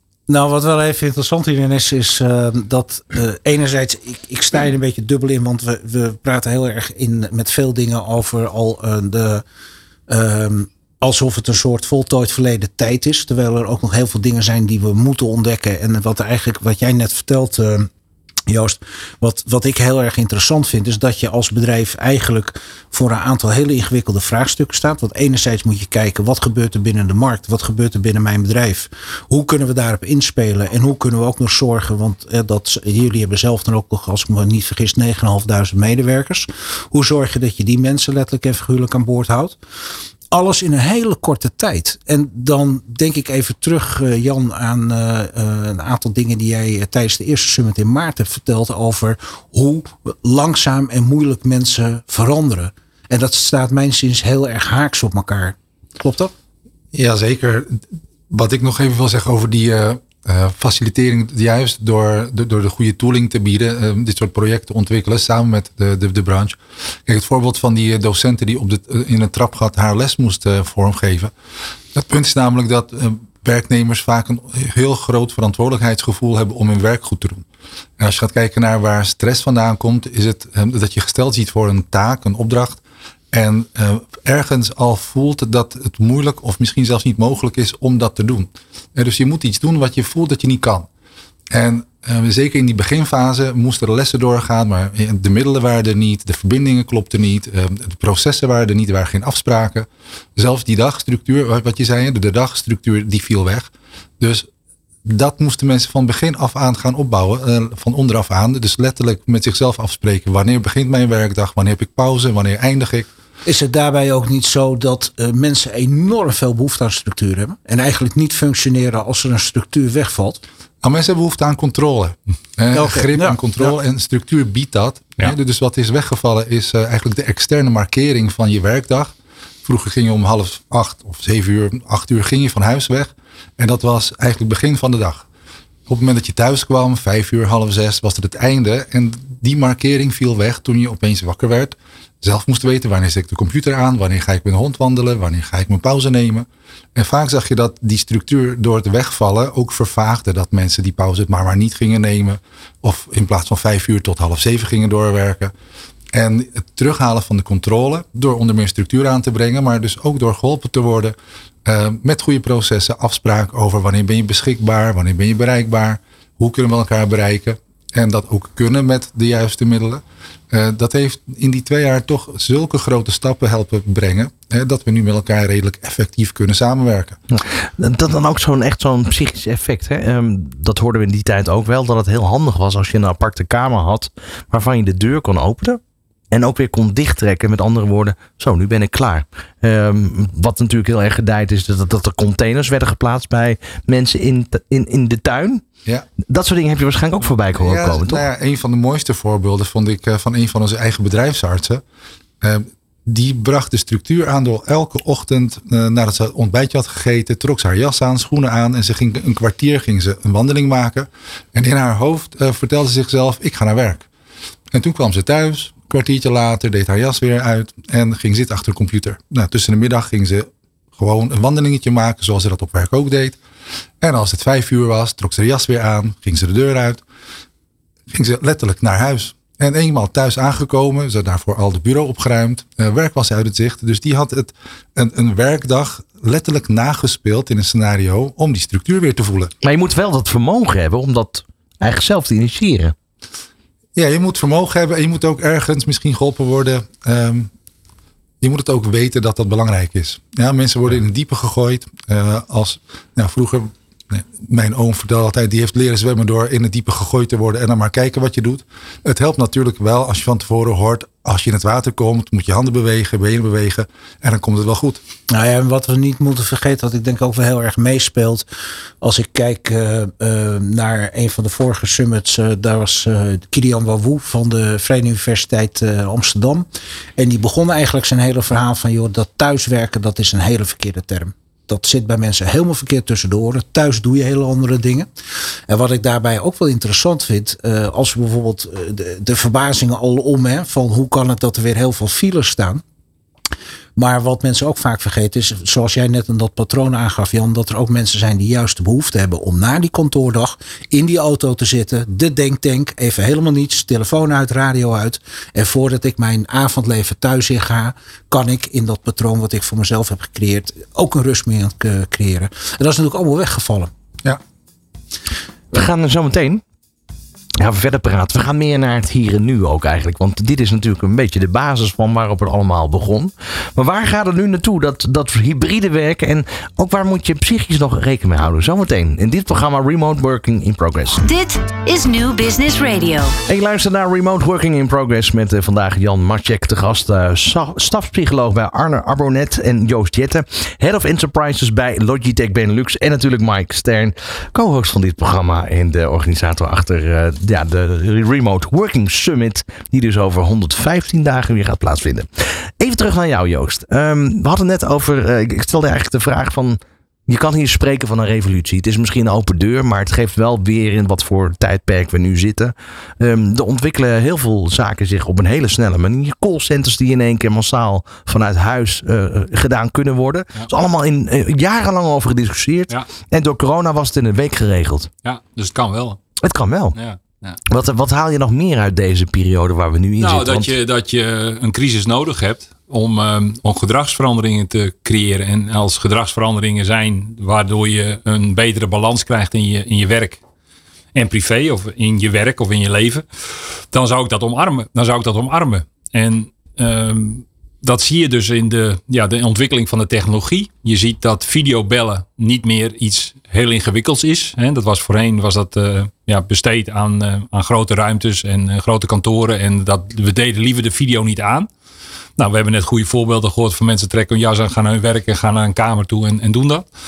Nou, wat wel even interessant hierin is, is uh, dat uh, enerzijds, ik, ik sta er een beetje dubbel in, want we, we praten heel erg in met veel dingen over al uh, de. Um, alsof het een soort voltooid verleden tijd is. Terwijl er ook nog heel veel dingen zijn die we moeten ontdekken. En wat eigenlijk, wat jij net vertelt, Joost, wat, wat ik heel erg interessant vind, is dat je als bedrijf eigenlijk voor een aantal hele ingewikkelde vraagstukken staat. Want enerzijds moet je kijken, wat gebeurt er binnen de markt? Wat gebeurt er binnen mijn bedrijf? Hoe kunnen we daarop inspelen? En hoe kunnen we ook nog zorgen, want eh, dat, jullie hebben zelf dan ook nog, als ik me niet vergis, 9.500 medewerkers. Hoe zorg je dat je die mensen letterlijk en figuurlijk aan boord houdt? Alles in een hele korte tijd. En dan denk ik even terug, uh, Jan, aan uh, uh, een aantal dingen die jij tijdens de eerste summit in maart hebt verteld over hoe langzaam en moeilijk mensen veranderen. En dat staat mijnszins heel erg haaks op elkaar. Klopt dat? Jazeker. Wat ik nog even wil zeggen over die facilitering juist door, de, door de goede tooling te bieden, uh, dit soort projecten ontwikkelen samen met de, de, de branche. Kijk, het voorbeeld van die eh, docenten die op de, in een trapgat haar les moest vormgeven. Het punt is namelijk dat werknemers vaak een heel groot verantwoordelijkheidsgevoel hebben om hun werk goed te doen. En als je gaat kijken naar waar stress vandaan komt, is het dat je gesteld ziet voor een taak, een opdracht. En uh, ergens al voelt dat het moeilijk of misschien zelfs niet mogelijk is om dat te doen. Uh, dus je moet iets doen wat je voelt dat je niet kan. En uh, zeker in die beginfase moesten de lessen doorgaan, maar de middelen waren er niet, de verbindingen klopten niet, de processen waren er niet, er waren geen afspraken. Zelfs die dagstructuur, wat je zei, de dagstructuur, die viel weg. Dus dat moesten mensen van begin af aan gaan opbouwen. Uh, van onderaf aan. Dus letterlijk met zichzelf afspreken. Wanneer begint mijn werkdag? Wanneer heb ik pauze? Wanneer eindig ik? Is het daarbij ook niet zo dat uh, mensen enorm veel behoefte aan structuur hebben? En eigenlijk niet functioneren als er een structuur wegvalt? Nou, mensen hebben behoefte aan controle. Eh, grip en controle. En structuur biedt dat. Ja. Dus wat is weggevallen is uh, eigenlijk de externe markering van je werkdag. Vroeger ging je om half acht of zeven uur, acht uur ging je van huis weg. En dat was eigenlijk begin van de dag. Op het moment dat je thuis kwam, vijf uur, half zes, was het het einde. En die markering viel weg toen je opeens wakker werd. Zelf moest weten wanneer zet ik de computer aan, wanneer ga ik met de hond wandelen, wanneer ga ik mijn pauze nemen. En vaak zag je dat die structuur door het wegvallen ook vervaagde. Dat mensen die pauze het maar maar niet gingen nemen. Of in plaats van vijf uur tot half zeven gingen doorwerken. En het terughalen van de controle door onder meer structuur aan te brengen, maar dus ook door geholpen te worden uh, met goede processen, afspraak over wanneer ben je beschikbaar, wanneer ben je bereikbaar, hoe kunnen we elkaar bereiken en dat ook kunnen met de juiste middelen. Uh, dat heeft in die twee jaar toch zulke grote stappen helpen brengen. Dat we nu met elkaar redelijk effectief kunnen samenwerken. Dat dan ook zo'n echt zo'n psychisch effect. Hè? Um, dat hoorden we in die tijd ook wel. Dat het heel handig was als je een aparte kamer had. Waarvan je de deur kon openen. En ook weer kon dichttrekken. Met andere woorden, zo, nu ben ik klaar. Um, wat natuurlijk heel erg gedijt is dat, dat er containers werden geplaatst bij mensen in, in, in de tuin. Ja. Dat soort dingen heb je waarschijnlijk ook voorbij ja, komen, toch? Nou ja, een van de mooiste voorbeelden vond ik uh, van een van onze eigen bedrijfsartsen. Uh, die bracht de structuur aan door elke ochtend, uh, nadat ze ontbijtje had gegeten, trok ze haar jas aan, schoenen aan en ze ging een kwartier ging ze een wandeling maken. En in haar hoofd vertelde ze zichzelf, ik ga naar werk. En toen kwam ze thuis, kwartiertje later deed haar jas weer uit en ging zitten achter de computer. Nou, tussen de middag ging ze gewoon een wandelingetje maken zoals ze dat op werk ook deed. En als het vijf uur was, trok ze de jas weer aan, ging ze de deur uit, ging ze letterlijk naar huis. En eenmaal thuis aangekomen, ze daarvoor al de bureau opgeruimd, uh, werk was uit het zicht. Dus die had het een, een werkdag letterlijk nagespeeld in een scenario om die structuur weer te voelen. Maar je moet wel dat vermogen hebben om dat eigenlijk zelf te initiëren. Ja, je moet vermogen hebben en je moet ook ergens misschien geholpen worden. Um, je moet het ook weten dat dat belangrijk is. Ja, mensen worden in het diepe gegooid. Uh, als nou, vroeger mijn oom vertelde altijd, die heeft leren zwemmen door in het diepe gegooid te worden en dan maar kijken wat je doet. Het helpt natuurlijk wel als je van tevoren hoort, als je in het water komt, moet je handen bewegen, benen bewegen en dan komt het wel goed. Nou ja, en wat we niet moeten vergeten, wat ik denk ook wel heel erg meespeelt, als ik kijk uh, uh, naar een van de vorige summits, uh, daar was Kilian Wawoe van de Vrije Universiteit Amsterdam. En die begon eigenlijk zijn hele verhaal van, joh, dat thuiswerken, dat is een hele verkeerde term dat zit bij mensen helemaal verkeerd tussen de oren. Thuis doe je hele andere dingen. En wat ik daarbij ook wel interessant vind, uh, als we bijvoorbeeld uh, de, de verbazingen al om, hè, van hoe kan het dat er weer heel veel files staan. Maar wat mensen ook vaak vergeten is, zoals jij net in dat patroon aangaf, Jan, dat er ook mensen zijn die juist de behoefte hebben om na die kantoordag in die auto te zitten, de denktank, even helemaal niets, telefoon uit, radio uit. En voordat ik mijn avondleven thuis in ga, kan ik in dat patroon wat ik voor mezelf heb gecreëerd, ook een rust meer creëren. En dat is natuurlijk allemaal weggevallen. Ja. We gaan er zo meteen ja, verder praten. We gaan meer naar het hier en nu ook eigenlijk. Want dit is natuurlijk een beetje de basis van waarop het allemaal begon. Maar waar gaat het nu naartoe? Dat, dat hybride werken. En ook waar moet je psychisch nog rekening mee houden? Zometeen in dit programma Remote Working in Progress. Dit is New Business Radio. En je luistert naar Remote Working in Progress met uh, vandaag Jan Marcek te gast. Uh, stafpsycholoog bij Arne Arbonet en Joost Jette. Head of Enterprises bij Logitech Benelux. En natuurlijk Mike Stern, co-host van dit programma en de organisator achter uh, ja, de Remote Working Summit. Die dus over 115 dagen weer gaat plaatsvinden. Even terug naar jou, Joost. Um, we hadden net over. Uh, ik stelde eigenlijk de vraag van. Je kan hier spreken van een revolutie. Het is misschien een open deur, maar het geeft wel weer in wat voor tijdperk we nu zitten. Um, er ontwikkelen heel veel zaken zich op een hele snelle manier. Callcenters die in één keer massaal vanuit huis uh, gedaan kunnen worden. Ja. is allemaal in, uh, jarenlang over gediscussieerd. Ja. En door corona was het in een week geregeld. Ja, dus het kan wel. Het kan wel. Ja. Ja. Wat, wat haal je nog meer uit deze periode waar we nu in nou, zitten? Dat, je, dat je een crisis nodig hebt om, um, om gedragsveranderingen te creëren. En als gedragsveranderingen zijn waardoor je een betere balans krijgt in je, in je werk en privé, of in je werk of in je leven, dan zou ik dat omarmen. Dan zou ik dat omarmen. En um, dat zie je dus in de, ja, de ontwikkeling van de technologie. Je ziet dat videobellen niet meer iets heel ingewikkelds is. Hè. Dat was voorheen was dat, uh, ja, besteed aan, uh, aan grote ruimtes en uh, grote kantoren. En dat, we deden liever de video niet aan. Nou, we hebben net goede voorbeelden gehoord van mensen trekken hun jas aan, gaan naar hun werk en gaan naar een kamer toe en, en doen dat.